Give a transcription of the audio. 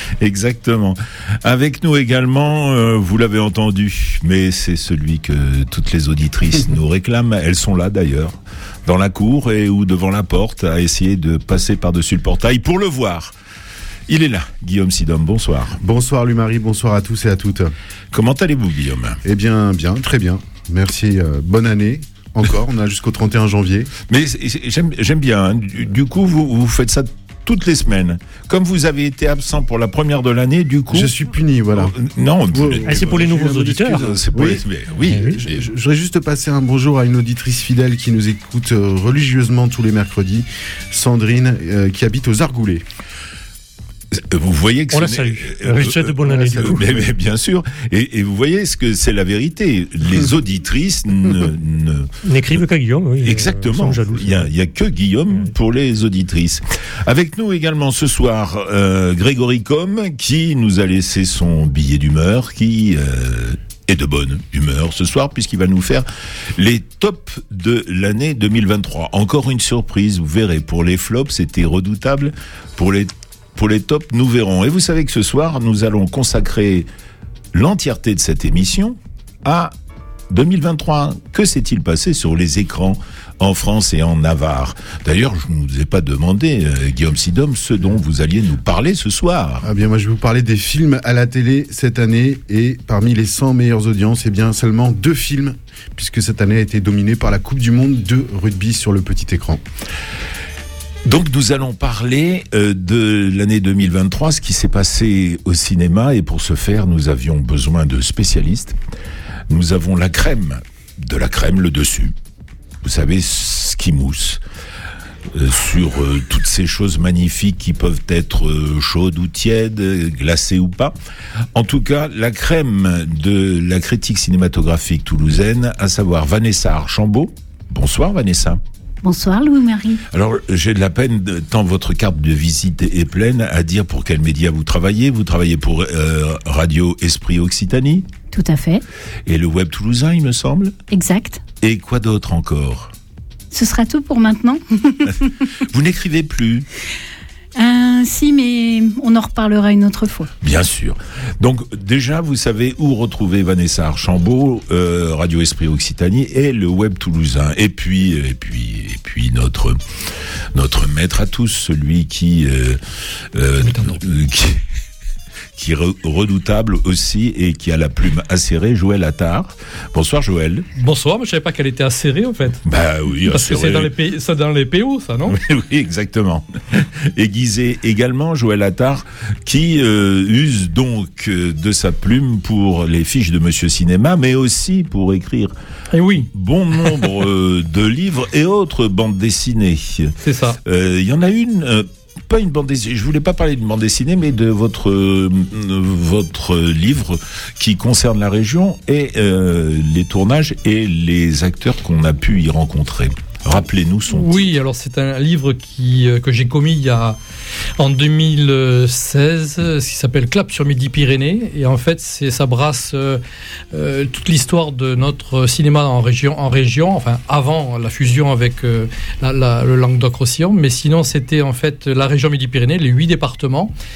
Exactement. Avec nous également, vous l'avez entendu, mais c'est celui que toutes les auditrices nous réclament. Elles sont là d'ailleurs, dans la cour et ou devant la porte, à essayer de passer par-dessus le portail pour le voir. Il est là, Guillaume Sidom, bonsoir. Bonsoir Louis-Marie, bonsoir à tous et à toutes. Comment allez-vous Guillaume? Eh bien, bien, très bien. Merci, euh, bonne année. Encore, on a jusqu'au 31 janvier. Mais j'aime bien. Hein. Du, coup, vous, vous faites ça toutes les semaines. Comme vous avez été absent pour la première de l'année, du coup. Je suis puni, voilà. Euh, non, ah, c'est pour les nouveaux auditeurs. oui, oui. Eh je, voudrais juste passer un bonjour à une auditrice fidèle qui nous écoute euh, religieusement tous les mercredis, Sandrine, euh, qui habite aux Argoulets. Vous voyez que on la salue. Euh, de bonne année. Mais, bien sûr. Et, vous voyez ce que c'est la vérité. Les auditrices n'écrivent qu'à Guillaume. Oui, Exactement. Il n'y a, que Guillaume pour les auditrices. Avec nous également ce soir euh, Grégory Com qui nous a laissé son billet d'humeur, qui euh, est de bonne humeur ce soir puisqu'il va nous faire les tops de l'année 2023. Encore une surprise, vous verrez, pour les flops c'était redoutable, pour les pour les tops, nous verrons. Et vous savez que ce soir, nous allons consacrer l'entièreté de cette émission à 2023. Que s'est-il passé sur les écrans en France et en Navarre? D'ailleurs, je ne vous ai pas demandé, euh, Guillaume Sidom, ce dont vous alliez nous parler ce soir. Ah bien, moi, je vais vous parler des films à la télé cette année. Et parmi les 100 meilleures audiences, eh bien, seulement deux films, puisque cette année a été dominée par la Coupe du Monde de rugby sur le petit écran. Donc nous allons parler euh, de l'année 2023, ce qui s'est passé au cinéma, et pour ce faire, nous avions besoin de spécialistes. Nous avons la crème, de la crème le dessus. Vous savez, ce qui mousse. Euh, sur euh, toutes ces choses magnifiques qui peuvent être chaudes ou tièdes, glacées ou pas. En tout cas, la crème de la critique cinématographique toulousaine, à savoir Vanessa Archambault. Bonsoir Vanessa. Bonsoir Louis-Marie. Alors j'ai de la peine, tant votre carte de visite est pleine, à dire pour quel média vous travaillez. Vous travaillez pour euh, Radio Esprit Occitanie Tout à fait. Et le Web Toulousain, il me semble Exact. Et quoi d'autre encore? Ce sera tout pour maintenant. vous n'écrivez plus euh, si, mais on en reparlera une autre fois. Bien sûr. Donc déjà, vous savez où retrouver Vanessa Archambault, euh, Radio Esprit Occitanie et le Web Toulousain. Et puis, et puis, et puis notre notre maître à tous, celui qui, euh, euh qui qui est redoutable aussi et qui a la plume acérée, Joël Attard. Bonsoir Joël. Bonsoir, mais je savais pas qu'elle était acérée en fait. Bah oui, Parce que c'est dans les, pays, dans les PO, ça, non? Oui, exactement. Aiguisé également, Joël Attard, qui euh, use donc euh, de sa plume pour les fiches de Monsieur Cinéma, mais aussi pour écrire et eh oui. bon nombre euh, de livres et autres bandes dessinées. C'est ça. Il y en a une pas une bande dessinée. Je voulais pas parler d'une bande dessinée, mais de votre euh, votre livre qui concerne la région et euh, les tournages et les acteurs qu'on a pu y rencontrer. Rappelez-nous son. Oui, alors c'est un livre qui euh, que j'ai commis il y a en 2016, ce qui s'appelle Clap sur Midi-Pyrénées. Et en fait, ça brasse euh, euh, toute l'histoire de notre cinéma en région, en région, enfin avant la fusion avec euh, le Languedoc-Roussillon. Mais sinon, c'était en fait la région Midi-Pyrénées, les huit départements.